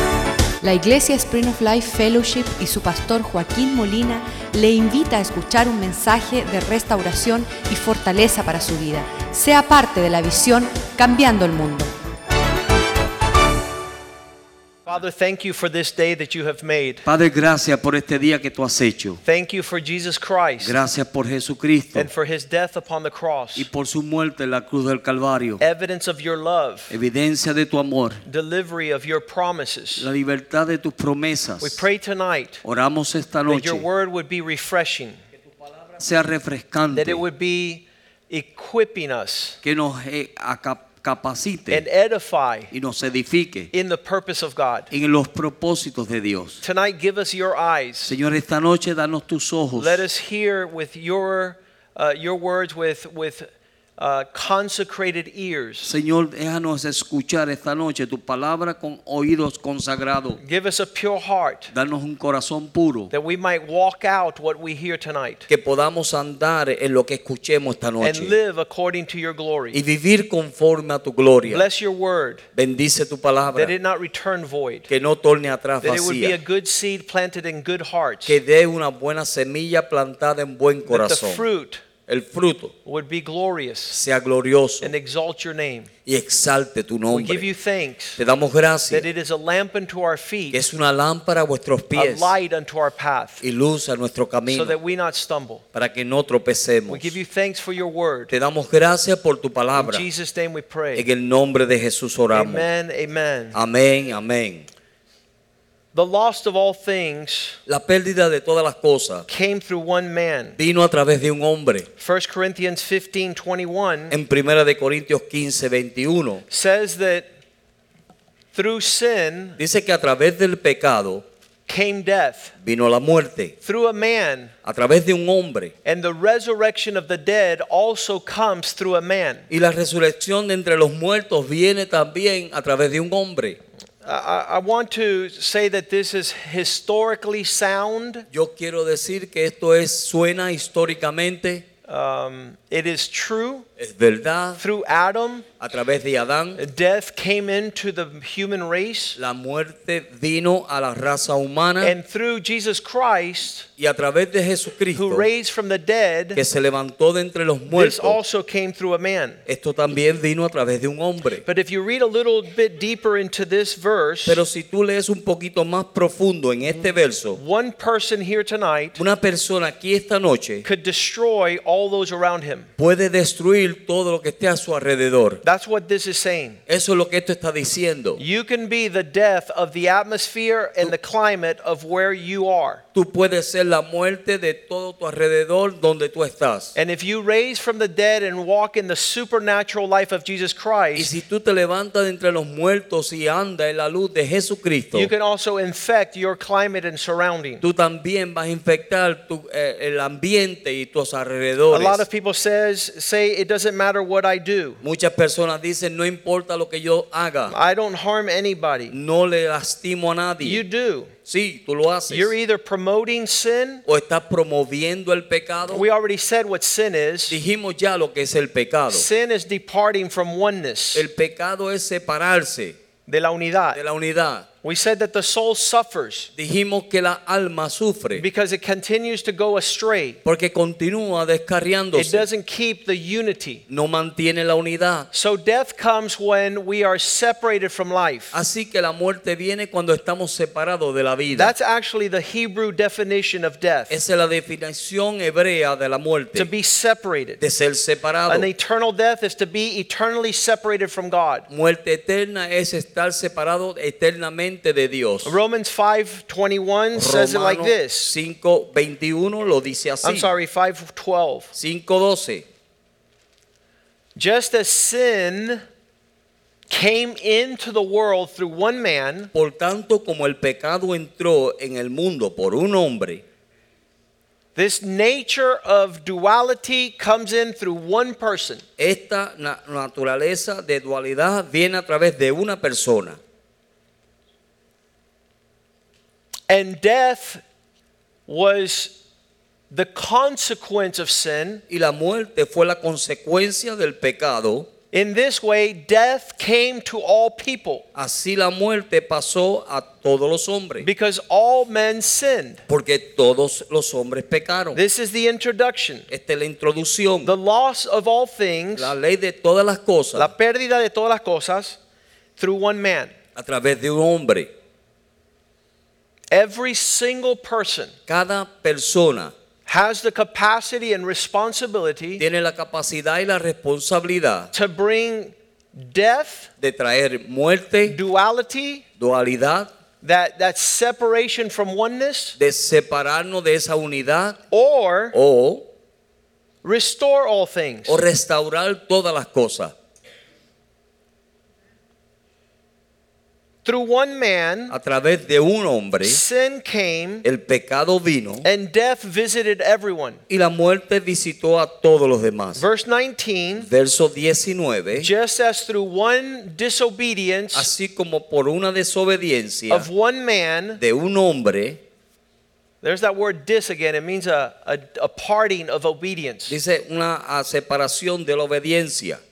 La Iglesia Spring of Life Fellowship y su pastor Joaquín Molina le invita a escuchar un mensaje de restauración y fortaleza para su vida. Sea parte de la visión Cambiando el Mundo. Father, thank you for this day that you have made. Padre, gracias por este día que tú has hecho. Thank you for Jesus Christ Gracias por Jesucristo and for his death upon the cross. y por su muerte en la cruz del Calvario. Evidence of your love, Evidencia de tu amor, delivery of your promises. la libertad de tus promesas. We pray tonight Oramos esta that noche your word would be refreshing, sea refrescante, that it would be equipping us que nos eh, aca- and edify y nos edifique in the purpose of God. en los propósitos de Dios. Tonight, give us your eyes. Señor, esta noche danos tus ojos. Let us hear with your uh, your words with with uh, consecrated ears. Señor, déjanos escuchar esta noche tu palabra con oídos consagrados. Give us a pure heart Danos un corazón puro. that we might walk out what we hear tonight Que podamos andar en lo que escuchemos esta and noche. live according to your Y glory. vivir conforme a tu gloria. Bless your word Bendice tu palabra. that it not return void. Que no torne atrás That it would be a good seed planted in good hearts. Que dé una buena semilla plantada en buen That the corazón. fruit El fruto would be glorious sea glorioso and exalt your name. y exalte tu We give you nombre. thanks Te damos that gracias. it is a lamp unto our Que feet, es una lámpara a vuestros a pies light unto our path, y luz a nuestro so camino. that we not stumble. Para que no tropecemos. We give you thanks for your word. Te damos gracias por tu In palabra. Jesus' name we En pray. el nombre de Jesús oramos. Amen, amen. Amén, amén. The lost of all things La pérdida de todas las cosas came through one man. vino a través de un hombre. 1 Corinthians 15 21 En 1 de Corintios 15, 21 says that through sin dice que a través del pecado came death, vino la muerte. through a man, A través de un hombre. and the resurrection of the dead also comes through a man. Y la resurrección de entre los muertos viene también a través de un hombre. I- want to say that this is historically sound. Yo quiero decir que esto es suena históricamente, Um, it is true. Es verdad. Through Adam, A través de Adán death came into the human race. la muerte vino a la raza humana And through Jesus Christ, y a través de who Jesucristo raised from the dead, que se levantó de entre los this muertos. also came through a man. Esto también vino a través de un hombre. But if you read a little bit deeper into this verse, Pero si tú lees un poquito más profundo en este verso, one person here tonight una persona aquí esta noche could destroy all those around him. puede destruir todo lo que esté a su alrededor. That's what this is saying. Eso es lo que esto está diciendo. You can be the death of the atmosphere and the climate of where you are. Tú puedes ser la muerte de todo tu alrededor donde tú estás. And if you raise from the dead and walk in the supernatural life of Jesus Y Christ, si tú te levantas de entre los muertos y andas en la luz de Jesucristo, you can also infect your climate and surrounding. tú también vas a infectar tu- eh, el ambiente y tus A alrededores. lot of people says say it doesn't matter what I do. Muchas personas dicen, no importa lo que yo haga, I don't harm anybody. no le lastimo a nadie. You do. Sí, tú lo haces. You're either promoting sin. o estás promoviendo el pecado. We already said what sin is. Dijimos ya lo que es el pecado. Sin is departing from oneness, El pecado es separarse de la de unidad. la unidad. We said that the soul suffers Dijimos que la alma sufre because it continues to go astray. porque continúa It descarriándose. doesn't keep the unity. No mantiene la unidad. So death comes when we are separated from life. Así que la muerte viene cuando estamos separados de la vida. That's actually the Hebrew definition of death. Esa es la definición hebrea de la To muerte. be separated. De ser separado. An eternal death is to be eternally separated from God. Muerte eterna es estar separado eternamente de Dios. Romans 5:21 says it like this. 5:21 lo dice así. I'm sorry, 5:12. 5:12. Just as sin came into the world through one man, Por tanto, como el pecado entró en el mundo por un hombre, this nature of duality comes in through one person. esta naturaleza de dualidad viene a través de una persona. And death was the consequence of sin. y la muerte fue la consecuencia del pecado, In this way, death came to all people así la muerte pasó a todos los hombres, because all men sinned. porque todos los hombres pecaron. This is the introduction. Esta es la introducción. The loss of all things, La ley de todas las cosas la pérdida de todas las cosas, through one man. a través de un hombre. Every single person Cada persona has the capacity and responsibility tiene la capacidad y la responsabilidad to bring death, de traer muerte, duality, dualidad, that, that separation from oneness, de separarnos de esa unidad or o, restore all things. o restaurar todas las cosas. Through one man, A través de un hombre, sin came el pecado vino and death visited everyone. y la muerte visitó a todos los demás. Verse 19, Verso 19. just as through one disobedience Así como por una desobediencia of one man, de un hombre, there's that word dis again, it means a, a, a parting of obedience. dice una separación de la obediencia.